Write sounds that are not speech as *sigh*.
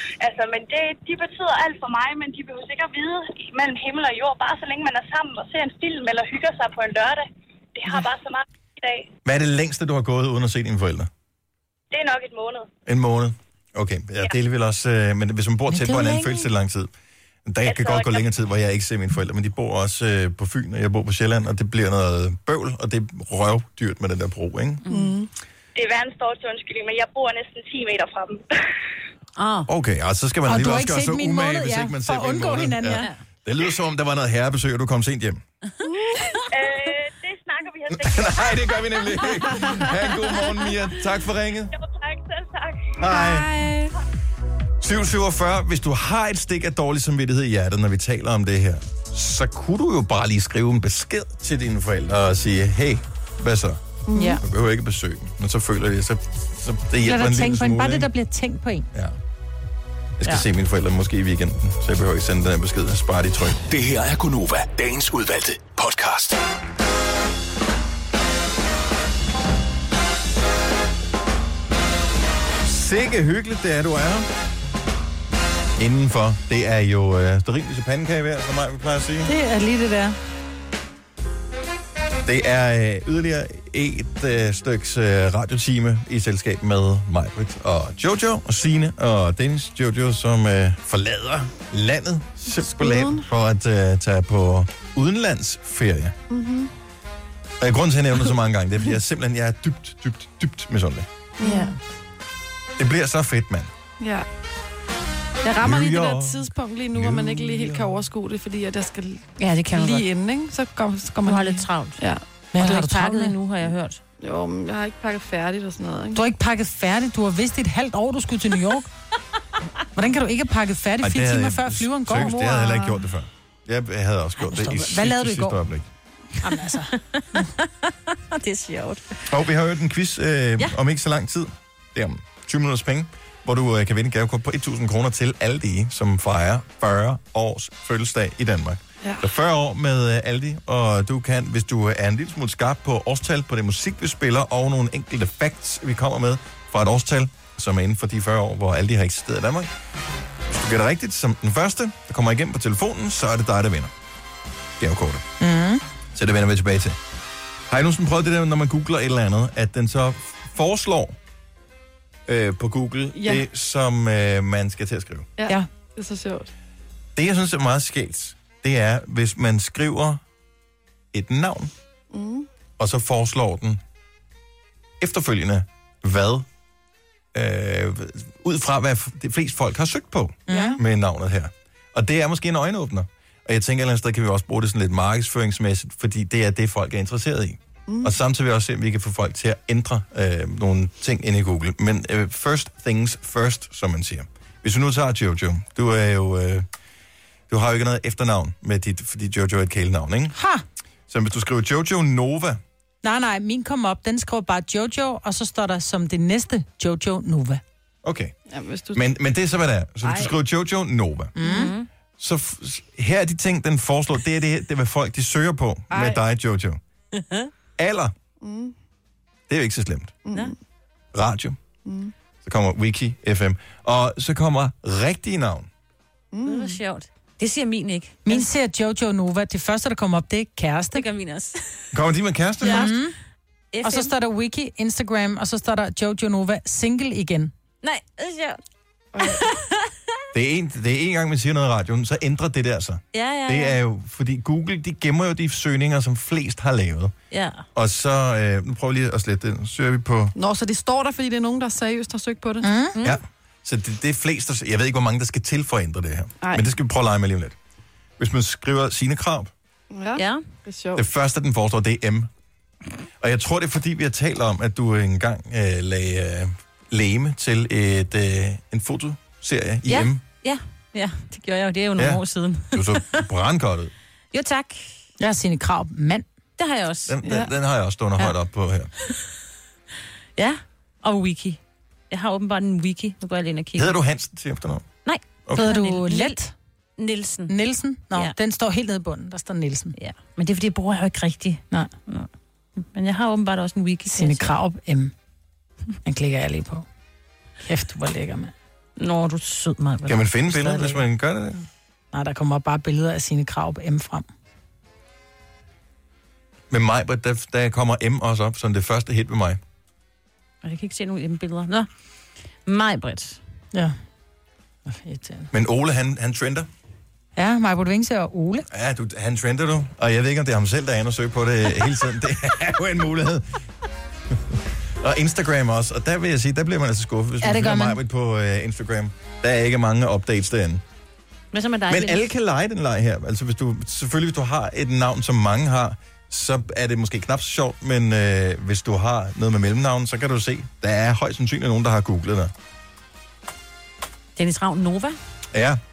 Altså, men det, de betyder alt for mig, men de behøver sikkert at vide mellem himmel og jord, bare så længe man er sammen og ser en film eller hygger sig på en lørdag. Det har bare så meget i dag. Hvad er det længste, du har gået uden at se dine forældre? Det er nok et måned. En måned? Okay, ja, det er vel også... Øh, men hvis man bor Men tæt det er på hinanden, længe. føles det lang tid. Der jeg kan Altså, godt gå jeg- længere tid, hvor jeg ikke ser mine forældre, men de bor også øh, på Fyn, og jeg bor på Sjælland, og det bliver noget bøvl, og det er røvdyrt med den der bro, ikke? Mm. Det er verdens største undskyldning, men jeg bor næsten 10 meter fra dem. *laughs* Ah. Okay, og så skal man Og du alligevel har også ikke gøre set sig min umage, måned, hvis ja, ikke man for ser at min undgå måned. hinanden, ja. Det lyder som om, der var noget herrebesøg, og du kom *laughs* sent hjem. øh, det snakker vi her Nej, det gør vi nemlig ikke. Ha' en god morgen, Mia. Tak for ringet. Jo, tak. Selv tak. Hej. 747, hvis du har et stik af dårlig samvittighed i hjertet, når vi taler om det her, så kunne du jo bare lige skrive en besked til dine forældre og sige, hey, hvad så? Ja. Du behøver ikke besøge dem, men så føler jeg, så, så det Lad hjælper dig en tænke lille på en. smule. Bare det, ikke? der bliver tænkt på en. Ja. Jeg skal Ja. ja. se mine forældre måske i weekenden, så jeg behøver ikke sende den her besked. Spar de tryk. Det her er Gunova, dagens udvalgte podcast. Sikke hyggeligt, det er, du er her. Indenfor, det er jo øh, sterilvis og pandekage værd, som mig vil pleje at sige. Det er lige det der. Det er øh, yderligere et øh, styks øh, radiotime i selskab med Majbrit og Jojo og Sine og Dennis Jojo, som øh, forlader landet simpelthen for at øh, tage på udenlandsferie. Mm-hmm. Og grunden til, at jeg nævner det så mange gange, det er, fordi jeg simpelthen jeg er dybt, dybt, dybt misundelig. Ja. Det bliver så fedt, mand. Ja. Jeg rammer lige det Nyere. der tidspunkt lige nu, hvor man ikke lige helt kan overskue det, fordi at jeg skal Ja, det kan man lige godt. inden, ikke? Så går, så går man Du har lige- lidt travlt. Ja. Men har Og du du ikke har travlt pakket med? endnu, har jeg hørt. Jo, men jeg har ikke pakket færdigt og sådan noget, ikke? Du har ikke pakket færdigt. Du har vidst i et halvt år, du skulle til New *laughs* York. Hvordan kan du ikke have pakket Ej, færdigt det fire havde timer jeg før flyveren går? seriøst, mor? Det havde jeg heller ikke gjort det før. Jeg jeg havde også gjort det i stop. sidste, Hvad lavede du i sidste går? øjeblik. Jamen altså. det er sjovt. Og vi har jo en quiz øh, ja. om ikke så lang tid. Det er om 20 minutters penge, hvor du øh, kan vinde et gavekort på 1.000 kroner til Aldi, som fejrer 40 års fødselsdag i Danmark. Ja. Så 40 år med øh, Aldi, og du kan, hvis du øh, er en lille smule skarp på årstal, på det musik, vi spiller, og nogle enkelte facts, vi kommer med fra et årstal, som er inden for de 40 år, hvor Aldi har eksisteret i Danmark. Hvis du gætter rigtigt som den første, der kommer igennem på telefonen, så er det dig, der vinder. Gavekortet. Mm. Så det vender vi tilbage til. Har I nogensinde prøvet det der, når man googler et eller andet, at den så foreslår øh, på Google Ja. ja. det, som øh, man skal til at skrive? Ja. ja. Det er så sjovt. Det, jeg synes er meget skægt, det er, hvis man skriver et navn, Mm. og så foreslår den efterfølgende, hvad øh, ud fra, hvad f- de fleste folk har søgt på Ja. med navnet her. Og det er måske en øjenåbner. Og jeg tænker, et eller andet sted kan vi også bruge det sådan lidt markedsføringsmæssigt, fordi det er det, folk er interesseret i. Mm. Og samtidig vil jeg også se, om vi kan få folk til at ændre øh, nogle ting inde i Google. Men øh, first things first, som man siger. Hvis vi nu tager Jojo, du er jo... Øh, Du har jo ikke noget efternavn med dit, fordi Jojo er et kælenavn, ikke? Ha! Så hvis du skriver Jojo Nova, Nej, nej, min kom op, den skriver bare Jojo, og så står der som det næste Jojo Nova. okay. Ja, hvis du... Men, men det er så, hvad det er. Så hvis du skriver Jojo Nova, Mm. så f- her er de ting, den foreslår. Det er det, det er, hvad folk de søger på Ej. med dig, Jojo. Alder. Mm. Det er jo ikke så slemt. Mm. Radio. Mm. Så kommer Wiki FM. Og så kommer rigtige navn. Mm. Det var sjovt. Det siger min ikke. Min ser Jojo Nova. Det første, der kommer op, det er kæreste. Det gør min også. Kommer de med kæreste *laughs* Ja. først? Mm. Og så står der Wiki, Instagram, og så står der Jojo Nova single igen. Nej, det er sjovt. Det er, en, det er en gang, man siger noget i radioen, så ændrer det der sig. Ja, ja, ja. Det er jo, fordi Google, de gemmer jo de søgninger, som flest har lavet. Ja. Og så, øh, nu prøver vi lige at slette det. Nu søger vi på... Nå, så det står der, fordi det er nogen, der seriøst har søgt på det. Mm. Ja. Så det, det er flest, der, jeg ved ikke, hvor mange, der skal til for at ændre det her. Ej. Ej. Men det skal vi prøve at lege med lige om lidt. Hvis man skriver sine krav, Ja. ja. Det er sjovt. det første, den foreslår, det er M. Og jeg tror, det er fordi, vi har talt om, at du engang øh, lagde øh, læme til et, øh, en fotoserie i ja. M. Ja, ja, det gjorde jeg jo. Det er jo nogle Ja. år siden. Du så brandgodt ud. Jo, tak. Jeg har sine krav. Mand. Det har jeg også. Den, den, ja. den har jeg også stående ja. højt op på her. Ja, og wiki. Jeg har åbenbart en wiki. Nu går jeg lige ind og kigger. Hedder du Hansen til efternavn? Nej. Okay. Hedder du Let? Nielsen. Nielsen? Nå, Ja. ja. den står helt nede i bunden. Der står Nielsen. Ja. Men det er, fordi jeg bruger jeg jo ikke rigtigt. Nej. Men jeg har åbenbart også en wiki. Sine krav M. Den klikker jeg lige på. Kæft, hvor lækker, mand. Nå, du er sød, mig. Kan man finde billedet, hvis man gør det? Nej, der kommer bare billeder af sine krav M frem. Med mig, but der, der kommer M også op som det første hit med mig. Og jeg kan ikke se nogen af dem billeder. Nå. Mig, Britt. Ja. Åh, irriterende. Men Ole, han, han trender. Ja, Majbert Vingse og Ole. Ja, du, han trender du. Og jeg ved ikke, om det er ham selv, der er inde og søge på det hele tiden. Det er jo en mulighed. *laughs* og Instagram også. Og der vil jeg sige, der bliver man altså skuffet, hvis Ja, man det gør finder man. mig på uh, Instagram. Der er ikke mange updates derinde. Hvad så med dig? Men Dennis? alle kan lege den leg her. Altså, hvis du, selvfølgelig, hvis du har et navn, som mange har, så er det måske knap så sjovt, men øh, hvis du har noget med mellemnavn, så kan du se, der er højst sandsynligt nogen, der har googlet dig. Dennis Ravn Nova. Ja,